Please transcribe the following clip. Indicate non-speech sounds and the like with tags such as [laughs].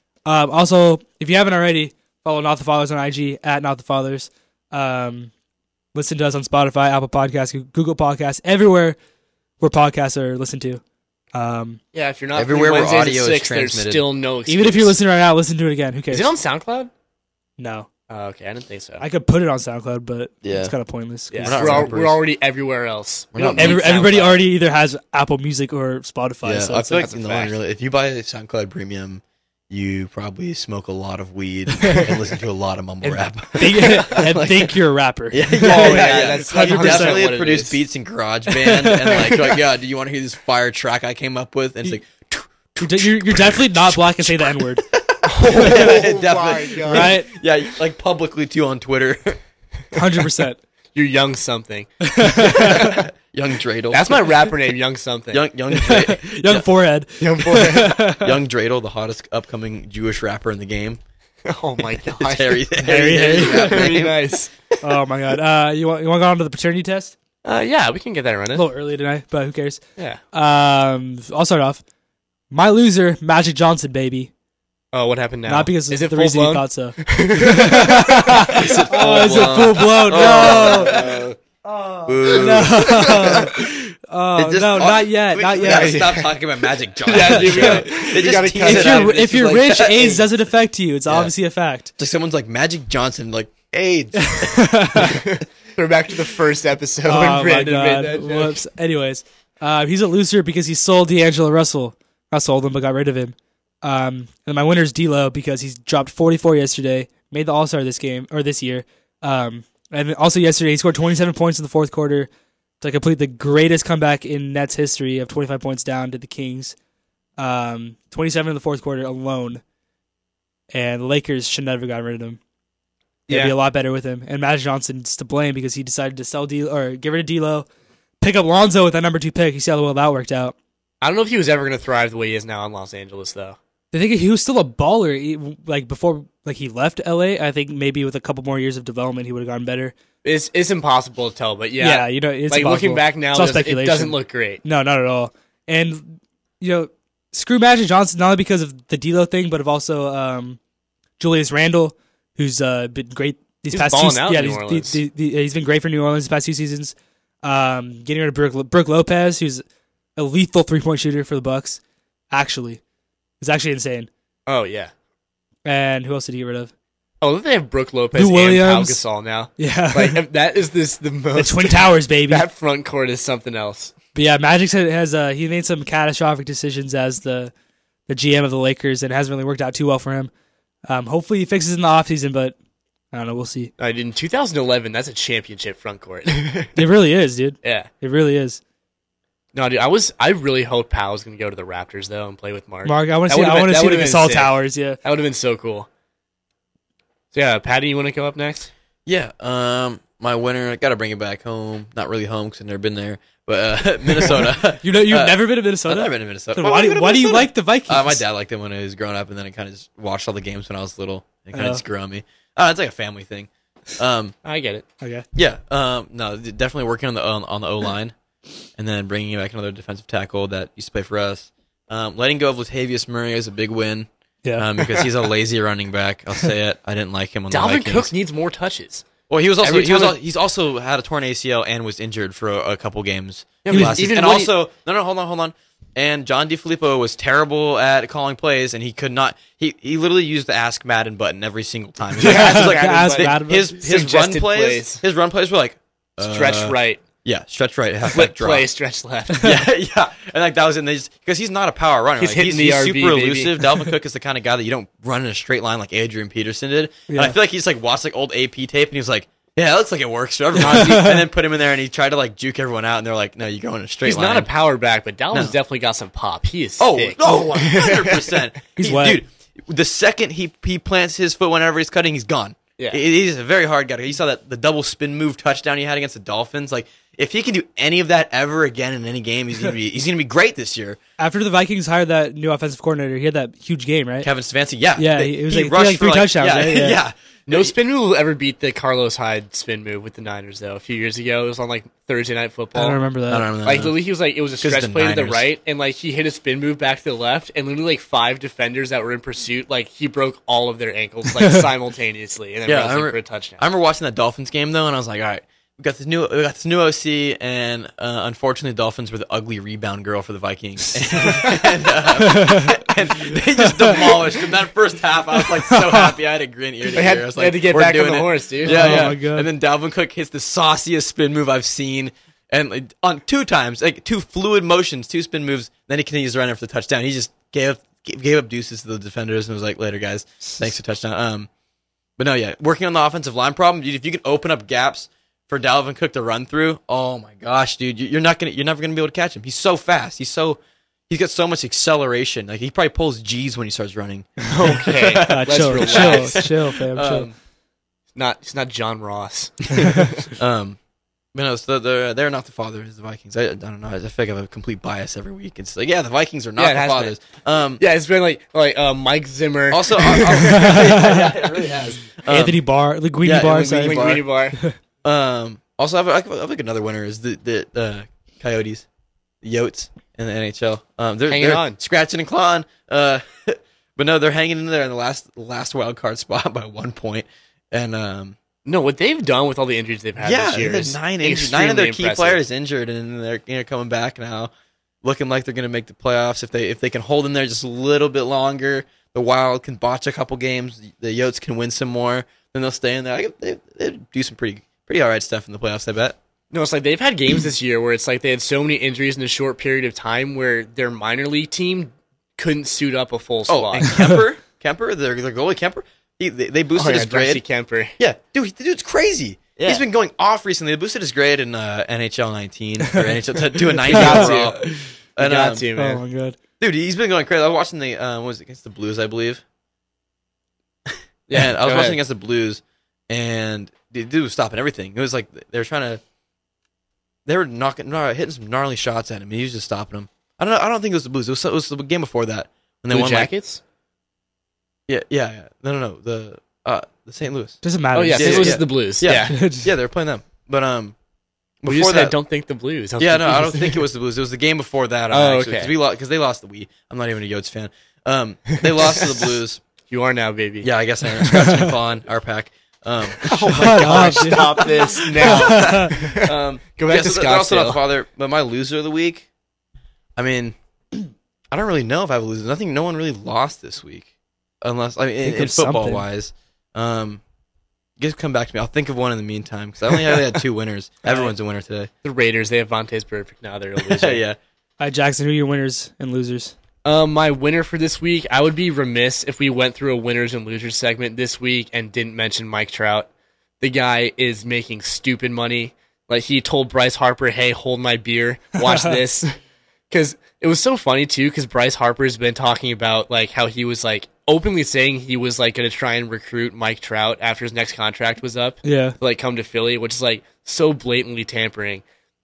Um, also, if you haven't already, follow Not the Fathers on IG at Not the Fathers. Um, listen to us on Spotify, Apple Podcasts, Google Podcasts, everywhere where podcasts are listened to. Um, Yeah, if you're not Everywhere where Wednesdays at audio is six, There's transmitted. still no excuse. even if you're listening right now, listen to it again. Who cares? Is it on SoundCloud? no, Oh, okay, I didn't think so. I could put it on SoundCloud, but Yeah. it's kind of pointless. yeah, we're, We're not al- rappers. we're already everywhere else. Oh We We're don't need not Every, everybody SoundCloud. already either has Apple Music or Spotify. yeah, so I it's feel like, like that's a in the long fact. run, if you buy SoundCloud Premium, you probably smoke a lot of weed and listen to a lot of mumble rap. [laughs] think, [laughs] and think you're a rapper. Yeah, yeah, yeah, yeah, that's Like, you 100% definitely what it have produced is. beats in GarageBand, and like, you're like, yeah, do you want to hear this fire track I came up with? And it's like, [laughs] You're, de- you're- you're definitely not black and say the N [laughs] word, definitely, right? yeah, like publicly too on Twitter, [laughs] Hundred percent. You're young something. young dreidel. That's my rapper name, young something. young [laughs] young Dra- Young forehead. young [laughs] boy. young dreidel, the hottest upcoming Jewish rapper in the game. [laughs] oh my god. It's [laughs] Harry, Harry, Harry. Very [laughs] nice. Oh my god. Uh, you want you want to go on to the paternity test? Uh, yeah, we can get that A running. little early tonight, but who cares? Yeah. Um, I'll start off. My loser, Magic Johnson, baby. Oh, what happened now? Not because is it's it the full reason you blown? thought [laughs] so. [laughs] oh, is it blown? full blown? No, Boo. [laughs] oh, It just- no, oh, not yet, we- not we yet. gotta stop talking [laughs] about Magic Johnson. Yeah, dude, we gotta- They we just gotta tease cut If it it out, you're and if it's you're like- rich, AIDS doesn't affect you. It's obviously a fact. It's like someone's like Magic Johnson, like [laughs] AIDS. We're back to the first episode Oh when my Brandon God. made that joke. Whoops. Anyways, uh, he's a loser because he sold D'Angelo Russell. Not sold him, but got rid of him. Um, and my winner's D'Lo because he's dropped 44 yesterday, made the All Star this game or this year. Um, and then also yesterday he scored 27 points in the fourth quarter, to complete the greatest comeback in Nets history of 25 points down to the Kings, um, 27 in the fourth quarter alone. And the Lakers should never have gotten rid of him. They'd be a Yeah. lot better with him. And Magic Johnson's to blame because he decided to sell D or get rid of D'Lo, pick up Lonzo with that number two pick. You see how well that worked out. I don't know if he was ever going to thrive the way he is now in Los Angeles, though. I think he was still a baller. e- Like before, like he left LA. I think maybe with a couple more years of development, he would have gotten better. It's it's impossible to tell, but yeah, Yeah, you know, it's like impossible. looking back now, It's all it doesn't- it speculation. doesn't look great. No, not at all. And you know, screw Magic Johnson not only because of the D'Lo thing, but of also um, Julius Randle, who's uh, been great these He's past balling two. out yeah, in New these- Orleans. the- the- the- he's been great for New Orleans these past two seasons. Um, getting rid of Brooke, Brooke Lopez, who's a lethal three point shooter for the Bucks. Actually, it's actually insane. Oh yeah. And who else did he get rid of? [laughs] Oh, look, they have Brooke Lopez Lou and Pau Williams. Gasol now. Yeah, Like if that is this the the most Twin Towers, baby. [laughs] that front court is something else. But yeah, Magic said- has uh, he made some catastrophic decisions as the the GM of the Lakers, and it hasn't really worked out too well for him. Um, hopefully, he fixes it in the offseason, but I don't know. We'll see. Like, in 2011, that's a championship front court. [laughs] It really is, dude. yeah. It really is. No, dude, I was I really hope Powell was gonna go to the Raptors though and play with Mark. Mark, I want to That see. would've I been- want to that see the would've been Gasol sick. Towers. Yeah, That would have been so cool. So, yeah, Patty, you want to go up next? Yeah, um, my winner. I gotta bring it back home. Not really home because I've never been there, but uh, [laughs] Minnesota. [laughs] you know, you've Uh, never been to I've never Minnesota. been to Minnesota. Then why do would I go to why do you Minnesota? like the Vikings? Uh, my dad liked them when I was growing up, and then I kind of just watched all the games when I was little. And it kind Oh. of just grew on me. Uh, it's like a family thing. Um, I get it. Okay, yeah. Um, no, d- definitely working on the on, on the O line, [clears throat] and then bringing back another defensive tackle that used to play for us. Um, letting go of Latavius Murray is a big win yeah. um, [laughs] because he's a lazy running back. I'll say it. I didn't like him on the Dalvin Vikings. Cook needs more touches. Well, he was also Every he was time al- he's also had a torn ACL and was injured for a, a couple games. Yeah, last but season. even and when he- also no no hold on hold on. And John DiFilippo was terrible at calling plays, and he could not. He, he literally used the Ask Madden button every [laughs] single time. He was Yeah, like, the Ask "Ask Madden Madden button." his his run Suggested plays, plays. his run plays were like uh, Stretch right, yeah, stretch right, half flip back drop. play, [laughs] stretch left. [laughs] yeah, yeah, and like that was in these because he's not a power runner. He's Like, hitting he's, the he's RB, super baby. [laughs] elusive. Dalvin Cook is the kind of guy that you don't run in a straight line like Adrian Peterson did. And I Yeah. feel like he's like watched like old AP tape and he was like, "Yeah, it looks like it works for [laughs] everyone." and then put him in there and he tried to like juke everyone out, and they're like, "No, you go in a straight He's line." not a power back, but Dalvin's No. definitely got some pop. He is Oh, [laughs] thick. no, 100%. He's He- wet. Dude, the second he, he plants his foot whenever he's cutting, he's gone. Yeah. He- He's a very hard guy. You saw that the double spin move touchdown he had against the Dolphins. Like, if he can do any of that ever again in any game, he's gonna be he's gonna be great this year. After the Vikings hired that new offensive coordinator, he had that huge game, right? Kevin Stefanski, yeah, Yeah, They- he- it was like- he rushed had like for three touchdowns, yeah, [laughs] right? yeah. Yeah. [laughs] No spin move will ever beat the Carlos Hyde spin move with the Niners though. A few years ago, it was on like Thursday Night I Football. don't remember I that. don't remember Like that. literally, he was like it was a 'Cause stretch the play to the Niners. right, and like he hit a spin move back to the left, and literally like five defenders that were in pursuit, like he broke all of their ankles [laughs] like simultaneously, and then Yeah, runs I in remember- for a touchdown. I remember watching that Dolphins game though, and I was like, all right, we got this new we got this new OC, and uh, unfortunately, the Dolphins were the ugly rebound girl for the Vikings, [laughs] and, uh, [laughs] and they just demolished them that first half. I was like so happy, I had a grin ear to They had- ear. I was they like, had to get we're back on doing the it. horse, dude. Yeah, Oh yeah. my God. And then Dalvin Cook hits the sauciest spin move I've seen. And like, on two times, like two fluid motions, two spin moves. Then he continues to run in for the touchdown. He just gave up, gave up deuces to the defenders and was like, "Later, guys, thanks for touchdown." Um, but no, yeah, working on the offensive line problem, dude. If you can open up gaps for Dalvin Cook to run through, oh my gosh, dude, you- you're not gonna, you're never gonna be able to catch him. He's so fast. He's so, he's got so much acceleration. Like he probably pulls G's when he starts running. [laughs] okay, Uh, let's chill, relax. chill, chill, fam, chill. Um, Not it's not John Ross. Um, [laughs] but no, so they're, they're not the fathers, the Vikings. I, I don't know. I feel like I have a complete bias every week. It's like, yeah, the Vikings are Yeah, it not the has fathers. [laughs] Um, yeah, it's been like like uh, Mike Zimmer. Also, I- I- yeah, it really has. Um, Anthony Barr, Linguini yeah, Barr, Linguini sorry. Barr. Linguini Bar. Um, also, I [laughs] have, I have- I have like another winner is the the uh, Coyotes, the Yotes in the NHL. Um, they're, Hanging they're on. scratching and clawing. Uh, [laughs] but no, they're hanging in there in the last last wild card [laughs] spot by one point. And um, No, what they've done with all the injuries they've had yeah, this year they've is had nine injuries. Nine of their extremely key impressive. players injured, and they're you know, coming back now, looking like they're going to make the playoffs. If they if they can hold in there just a little bit longer, the Wild can botch a couple games. The Yotes can win some more, then they'll stay in there. I, they, they do some pretty pretty all right stuff in the playoffs. I bet. No, it's like they've had games this year where it's like they had so many injuries in a short period of time where their minor league team couldn't suit up a full Oh, squad. and Kemper, Kemper, their their goalie Kemper, he, they, they boosted Oh, yeah, his grade. Darcy Kemper. Yeah, dude, he- dude's crazy. Yeah. He's been going off recently. They boosted his grade in uh, NHL 19 or NHL [laughs] to, to a 90 Got overall. to. And, got um, to, Oh man. my god. dude, he's been going crazy. I was watching the um, what was it against the Blues, I believe. Yeah, and I was go watching ahead. against the Blues, and the dude was stopping everything. It was like they were trying to, they were knocking, gnar- hitting some gnarly shots at him, and he was just stopping them. I don't know. I don't think it was the Blues. It was, it was the game before that when they Blue won. like- Jackets? yeah, yeah, yeah. No, no, no. The uh, the St. [laughs] Louis. Doesn't matter. oh, yeah. yeah, St. Louis yeah. is the Blues. Yeah. Yeah. [laughs] Yeah, they were playing them. But um, Before before that, that, don't think the Blues. was [laughs] [laughs] yeah, no, I don't confused. think it was the Blues. It was the game before [laughs] that. Oh, Oh, okay. Because we lost because they lost the we. I'm not even a Yotes fan. Um, they lost [laughs] to the Blues. you are now, baby. Yeah, I guess I am. [laughs] Scratch and clawing, our pack. Um, Shut Stop up, dude. [laughs] this now. Now, [laughs] um, go back yeah, to so they're also not the Scottsdale. father, but my loser of the week. I mean, [clears throat] I don't really know if I have a loser. Nothing. No one really lost this week, unless I mean, in, Think in of football something. wise. Um, just come back to me. I'll think of one in the meantime because I only [laughs] really had two winners. Everyone's a winner today. The Raiders, they have Vontae's perfect. Now [laughs] they're a loser. yeah. All right, Jackson, who are your winners and losers? Um, my winner for this week, I would be remiss if we went through a winners and losers segment this week and didn't mention Mike Trout. The guy is making stupid money. Like he told Bryce Harper, "Hey, hold my beer. Watch this." Cuz it was so funny too cuz Bryce Harper's been talking about like how he was like openly saying he was like going to try and recruit Mike Trout after his next contract was up Yeah. to, like come to Philly, which is like so blatantly tampering.